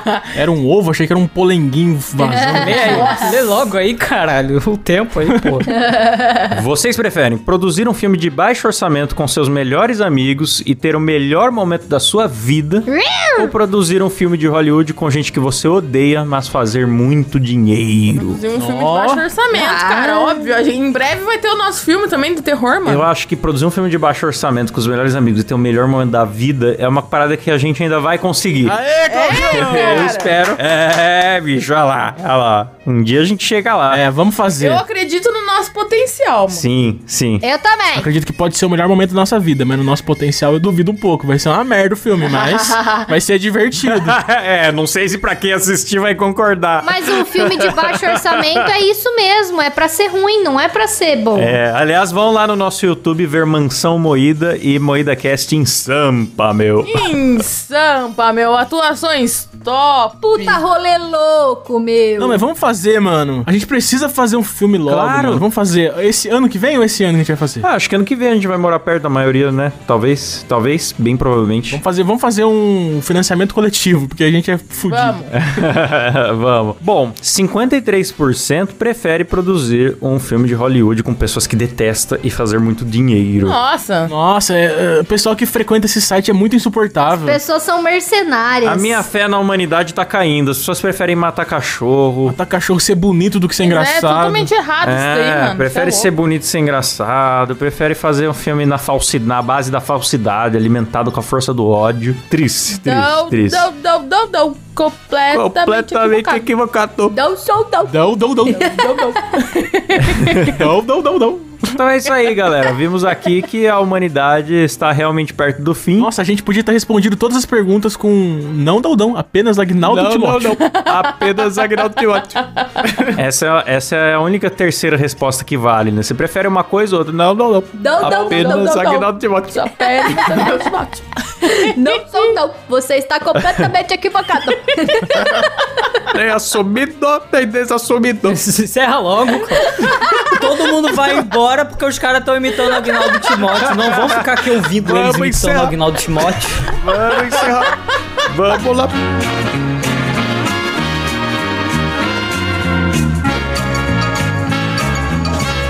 Era um ovo, achei que era um polenguinho vazando. Lê aí, lê logo aí, caralho. O tempo aí, pô. Vocês preferem produzir um filme de baixo orçamento com seus melhores amigos e ter o melhor momento da sua vida? ou produzir um filme de Hollywood com gente que você odeia, mas fazer muito dinheiro? Fazer um filme de Ó. baixo orçamento, cara. Óbvio. A gente- em breve vai ter o nosso filme também de terror, mano. Eu acho que produzir um filme de baixo orçamento com os melhores amigos e ter o melhor momento da vida é uma parada que a gente ainda vai conseguir. Aê, campeão! Eu espero. Ah, É, bicho, olha lá, olha lá. Um dia a gente chega lá. É, vamos fazer. Eu acredito no nosso potencial, mano. Sim, sim. Eu também. Acredito que pode ser o melhor momento da nossa vida, mas no nosso potencial eu duvido um pouco. Vai ser uma merda o filme, mas vai ser divertido. é, não sei se pra quem assistir vai concordar. Mas um filme de baixo orçamento é isso mesmo. É pra ser ruim, não é pra ser bom. É, aliás, vão lá no nosso YouTube ver Mansão Moída e Moída Cast em Sampa, meu. Em Sampa, meu. Atuações top. Puta rolê louco, meu. Não, mas vamos fazer, mano. A gente precisa fazer um filme logo. Claro. mano. Vamos fazer esse ano que vem ou esse ano que a gente vai fazer? Ah, acho que ano que vem a gente vai morar perto da maioria, né? Talvez, talvez, bem provavelmente. Vamos fazer, vamos fazer um financiamento coletivo, porque a gente é fudido. Vamos. Vamos. Bom, 53% prefere produzir um filme de Hollywood com pessoas que detesta e fazer muito dinheiro. Nossa. Nossa, é, é, o pessoal que frequenta esse site é muito insuportável. Pessoas são mercenárias. A minha fé na humanidade tá caindo. As pessoas preferem matar cachorro. Tá cachorro ser bonito do que ser É engraçado. totalmente errado isso daí, É, mano. prefere Tá ser louco. bonito e ser engraçado, prefere fazer um filme na falsidade, na base da falsidade, alimentado com a força do ódio. Triste, triste, Não, triste. não, não, não, não. Completamente, Completamente equivocado. equivocado. Não sou, não. Dão, dão, dão. Dão, dão. Dão, dão, dão, dão. Então é isso aí, galera. Vimos aqui que a humanidade está realmente perto do fim. Nossa, a gente podia ter respondido todas as perguntas com não Daldão, apenas Agnaldo Não, Timóteo. não, Apenas Agnaldo Timóteo. essa, é- essa é a única terceira resposta que vale, né? Você prefere uma coisa ou outra? Não, não, não. Não, não, não, Apenas não, não, não. Agnaldo Timóteo. Sua pele, meu esmalte. Não sou, não. Então, Você está completamente equivocado. Tem É assumido, tem desassumido. Encerra logo, cara. Todo mundo vai embora porque os caras estão imitando o Agnaldo Timóteo. Não vão ficar aqui ouvindo Vamos eles imitando encerrar. o Agnaldo Timóteo. Vamos encerrar. Vamos lá.